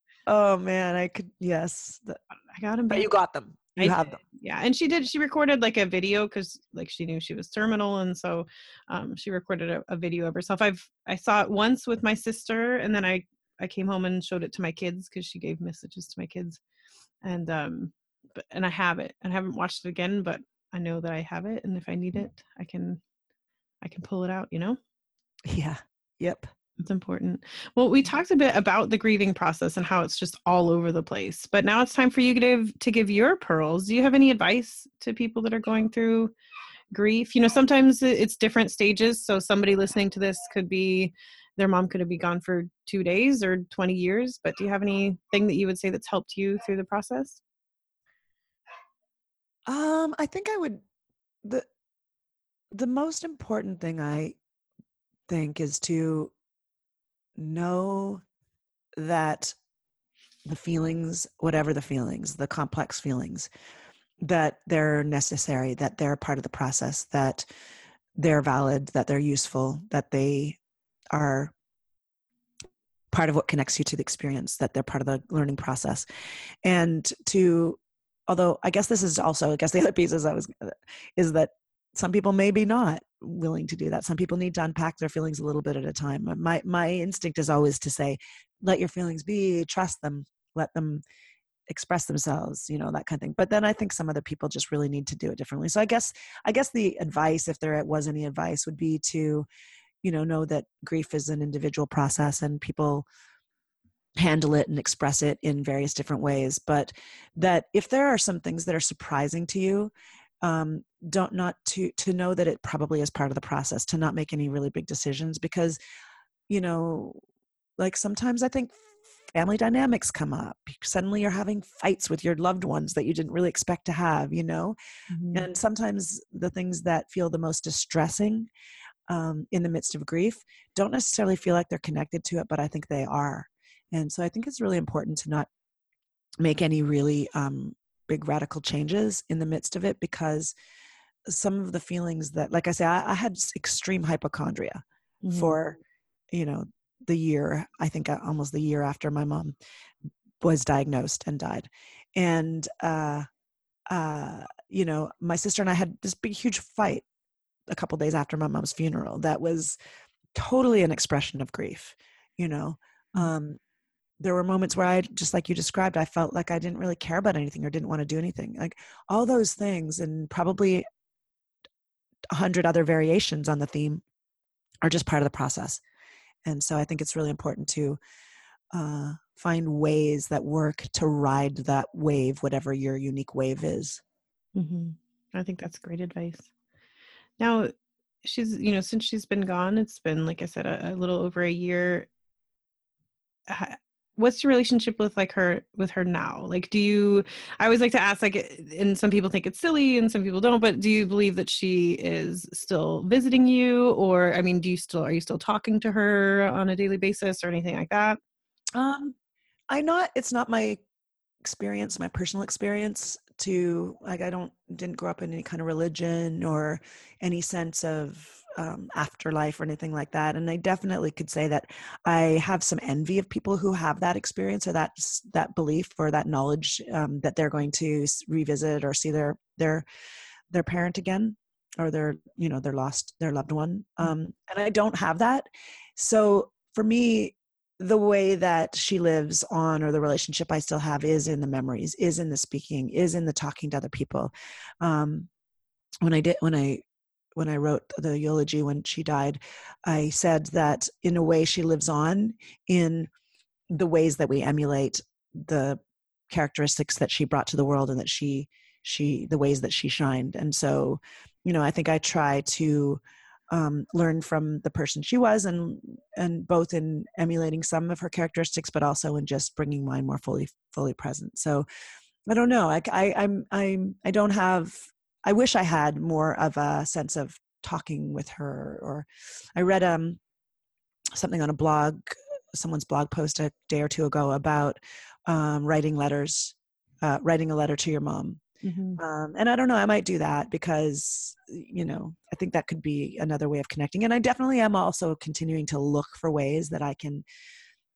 oh man i could yes I got them but back. you got them you I have did, them Yeah, and she did. She recorded like a video because like she knew she was terminal, and so um, she recorded a, a video of herself. I've I saw it once with my sister, and then I I came home and showed it to my kids because she gave messages to my kids, and um, but and I have it. I haven't watched it again, but I know that I have it, and if I need it, I can I can pull it out. You know. yeah yep It's important. Well, we talked a bit about the grieving process and how it's just all over the place. But now it's time for you to give to give your pearls. Do you have any advice to people that are going through grief? You know, sometimes it's different stages. So somebody listening to this could be their mom could have been gone for two days or 20 years. But do you have anything that you would say that's helped you through the process? um i think i would the the most important thing i think is to know that the feelings whatever the feelings the complex feelings that they're necessary that they're part of the process that they're valid that they're useful that they are part of what connects you to the experience that they're part of the learning process. And to although i guess this is also i guess the other piece is i was is that some people maybe not willing to do that. Some people need to unpack their feelings a little bit at a time. My my instinct is always to say let your feelings be trust them let them express themselves you know that kind of thing. But then i think some other people just really need to do it differently. So i guess i guess the advice if there was any advice would be to you know know that grief is an individual process and people handle it and express it in various different ways but that if there are some things that are surprising to you um, don't not to to know that it probably is part of the process to not make any really big decisions because you know like sometimes i think family dynamics come up suddenly you're having fights with your loved ones that you didn't really expect to have you know mm-hmm. and sometimes the things that feel the most distressing um, in the midst of grief don't necessarily feel like they're connected to it but i think they are and so I think it's really important to not make any really um, big radical changes in the midst of it because some of the feelings that, like I say, I, I had extreme hypochondria mm-hmm. for, you know, the year, I think uh, almost the year after my mom was diagnosed and died. And, uh, uh, you know, my sister and I had this big, huge fight a couple days after my mom's funeral that was totally an expression of grief, you know. Um, there were moments where I, just like you described, I felt like I didn't really care about anything or didn't want to do anything. Like all those things, and probably a hundred other variations on the theme, are just part of the process. And so I think it's really important to uh, find ways that work to ride that wave, whatever your unique wave is. Mm-hmm. I think that's great advice. Now, she's, you know, since she's been gone, it's been, like I said, a, a little over a year. What's your relationship with like her with her now? Like do you i always like to ask like and some people think it's silly and some people don't but do you believe that she is still visiting you? Or i mean do you still are you still talking to her on a daily basis or anything like that? Um i not it's not my experience my personal experience to like i don't didn't grow up in any kind of religion or any sense of um, afterlife or anything like that. And I definitely could say that I have some envy of people who have that experience or that that belief or that knowledge um, that they're going to revisit or see their their their parent again or their you know their lost their loved one. Mm. Um, and I don't have that. So for me, the way that she lives on or the relationship I still have is in the memories, is in the speaking, is in the talking to other people. Um, when I did when I when I wrote the eulogy when she died, I said that in a way she lives on in the ways that we emulate the characteristics that she brought to the world and that she she the ways that she shined. And so, you know, I think I try to um, learn from the person she was and and both in emulating some of her characteristics but also in just bringing mine more fully fully present so i don't know I, I i'm i'm i don't have I wish I had more of a sense of talking with her. Or I read um, something on a blog, someone's blog post a day or two ago about um, writing letters, uh, writing a letter to your mom. Mm-hmm. Um, and I don't know, I might do that because, you know, I think that could be another way of connecting. And I definitely am also continuing to look for ways that I can